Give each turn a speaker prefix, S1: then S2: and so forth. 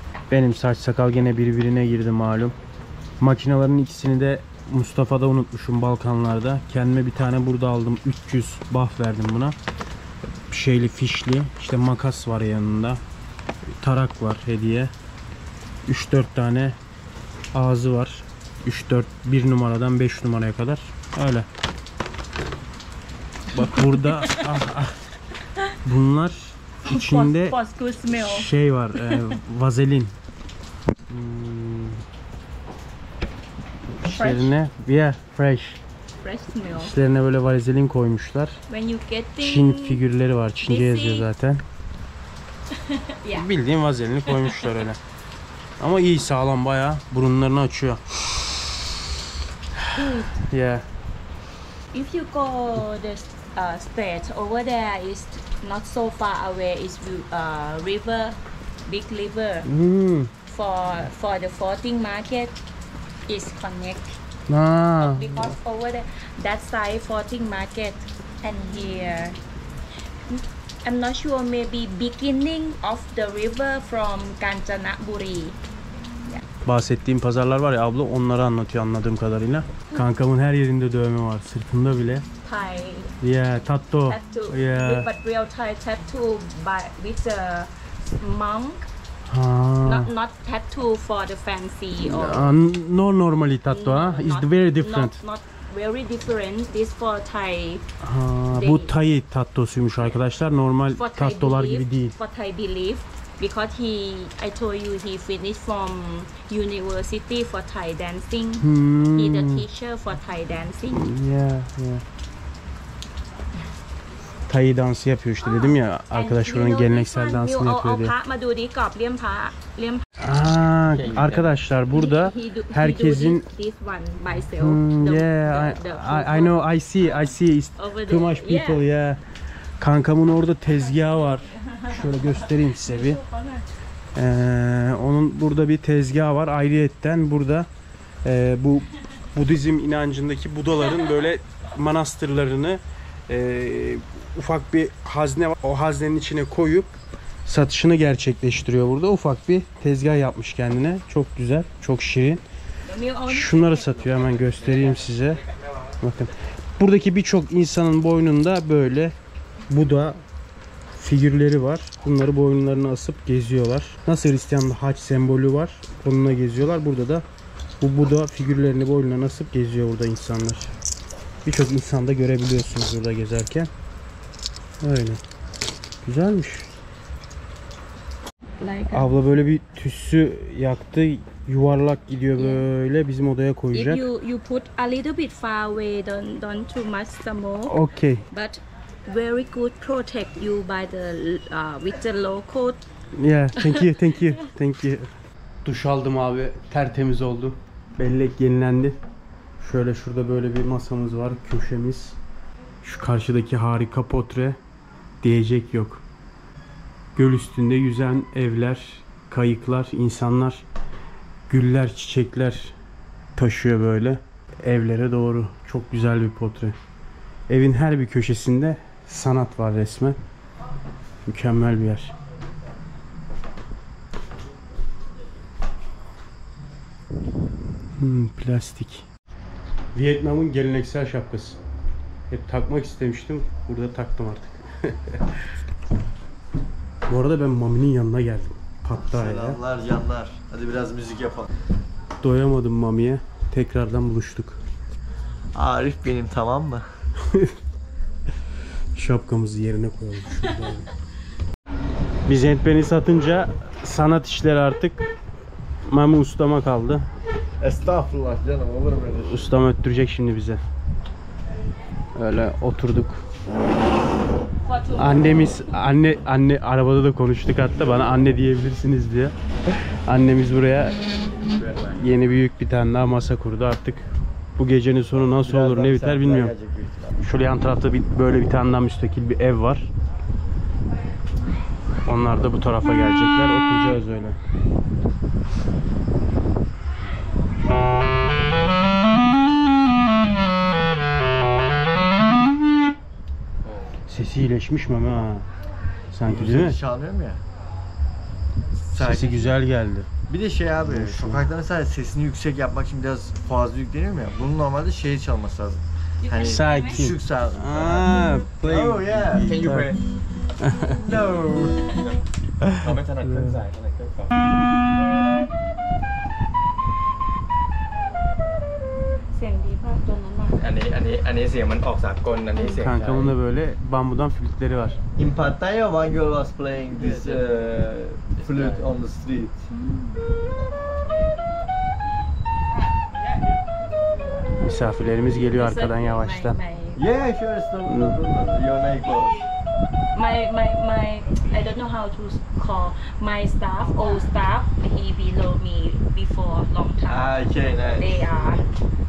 S1: Benim saç sakal gene birbirine girdi malum. Makinelerin ikisini de Mustafa'da unutmuşum Balkanlarda. Kendime bir tane burada aldım. 300 bah verdim buna. Şeyli fişli. İşte makas var yanında. Tarak var hediye. 3-4 tane ağzı var. 3-4 1 numaradan 5 numaraya kadar. Öyle. Bak burada ah, ah. bunlar içinde şey var e, vazelin. Hmm. İçlerine yeah fresh.
S2: Fresh smell.
S1: İçlerine böyle vazelin koymuşlar.
S2: When you getting
S1: Çin figürleri var Çince yazıyor zaten.
S2: Yeah.
S1: Bildiğin vazelini koymuşlar öyle. Ama iyi sağlam bayağı burunlarını açıyor. Yeah.
S2: If you go the uh, state over there is not so far away. Is uh, river, big river
S1: hmm.
S2: for for the floating market is connect
S1: Ha.
S2: because over there that side floating market and here I'm not sure maybe beginning of the river from Kanchanaburi.
S1: Bahsettiğim pazarlar var ya abla onları anlatıyor anladığım kadarıyla. Kankamın her yerinde dövme var sırtında bile.
S2: Thai
S1: Yeah, tatto.
S2: tattoo,
S1: Yeah.
S2: but real Thai tattoo by with the monk.
S1: Ha.
S2: Not not tattoo for the fancy or
S1: Uh, no normally tattoo ha? It's
S2: not-
S1: very different.
S2: Not, not very different. This for Thai
S1: Ha,
S2: They-
S1: bu Thai tattosuymuş arkadaşlar. Normal tattolar gibi değil.
S2: For Thai belief, because he, I told you, he finished from university for Thai dancing.
S1: Hmm.
S2: He the teacher for Thai dancing.
S1: Yeah, yeah. Tay dansı yapıyor işte dedim ya arkadaş buranın geleneksel dansını yapıyor diye. Aa, arkadaşlar burada herkesin hmm, yeah I, I, know I see I see too much people yeah. Kankamın orada tezgahı var. Şöyle göstereyim size bir. Ee, onun burada bir tezgahı var. Ayrıyetten burada e, bu Budizm inancındaki Budaların böyle manastırlarını e, ufak bir hazne var. O haznenin içine koyup satışını gerçekleştiriyor burada. Ufak bir tezgah yapmış kendine. Çok güzel, çok şirin. Şunları satıyor hemen göstereyim size. Bakın. Buradaki birçok insanın boynunda böyle Buda figürleri var. Bunları boynlarına asıp geziyorlar. Nasıl Hristiyan'da haç sembolü var. Onunla geziyorlar. Burada da bu Buda figürlerini boynuna asıp geziyor burada insanlar. Birçok insanda görebiliyorsunuz burada gezerken. Öyle. Güzelmiş.
S2: like
S1: Abla böyle bir tüssü yaktı. Yuvarlak gidiyor böyle bizim odaya
S2: If
S1: koyacak.
S2: you you put a little bit far away, don't don't too much smoke.
S1: Okay.
S2: But very good protect you by the uh, with the low coat.
S1: Yeah, thank you, thank you, thank you. Duş aldım abi, tertemiz oldu. Bellek yenilendi. Şöyle şurada böyle bir masamız var, köşemiz. Şu karşıdaki harika potre diyecek yok. Göl üstünde yüzen evler, kayıklar, insanlar, güller, çiçekler. taşıyor böyle evlere doğru. Çok güzel bir portre. Evin her bir köşesinde sanat var resmen. Mükemmel bir yer. Hmm, plastik. Vietnam'ın geleneksel şapkası. Hep takmak istemiştim. Burada taktım artık. Bu arada ben Mami'nin yanına geldim. Pattaya'ya.
S3: Selamlar canlar. Hadi biraz müzik yapalım.
S1: Doyamadım Mami'ye. Tekrardan buluştuk.
S3: Arif benim tamam mı?
S1: Şapkamızı yerine koyalım. Biz entbeni satınca sanat işleri artık Mami ustama kaldı.
S3: Estağfurullah canım olur mu öyle şey?
S1: Ustam öttürecek şimdi bize. Öyle oturduk. Annemiz anne anne arabada da konuştuk hatta bana anne diyebilirsiniz diye. Annemiz buraya yeni büyük bir tane daha masa kurdu artık. Bu gecenin sonu nasıl olur ne biter bilmiyorum. Şöyle yan tarafta bir, böyle bir tane daha müstakil bir ev var. Onlar da bu tarafa gelecekler. Oturacağız öyle. Sesi iyileşmiş meme ha. Sanki değil mi?
S3: Çalıyorum ya. Sanki.
S1: Sesi güzel geldi.
S3: Bir de şey abi, Hoş sokakta mesela sesini yüksek yapmak için biraz fazla yükleniyor mu ya? Bunun normalde şey çalması lazım. Hani
S1: sakin.
S3: Düşük sağ.
S1: Ah, play.
S3: Oh yeah.
S4: Can you play?
S3: no.
S4: เราไม่ถนัดเครื่องสายถนัดเครื่อง
S2: ฟัง Hani, hani, hani
S4: อันนี้อันนี้อันนี้เสียงมันออกสากลอันนี้เสียงไทย
S1: şey. Kanka bunda böyle bambudan flütleri var.
S3: In Pattaya, one girl was playing this uh, flute on the street.
S1: Misafirlerimiz geliyor arkadan yavaştan.
S3: Yeah, sure, it's no problem. Your neighbor.
S2: my, my, my, my, I don't know how to call my staff, old staff. He below me before long time.
S3: Ah, okay, nice.
S2: They are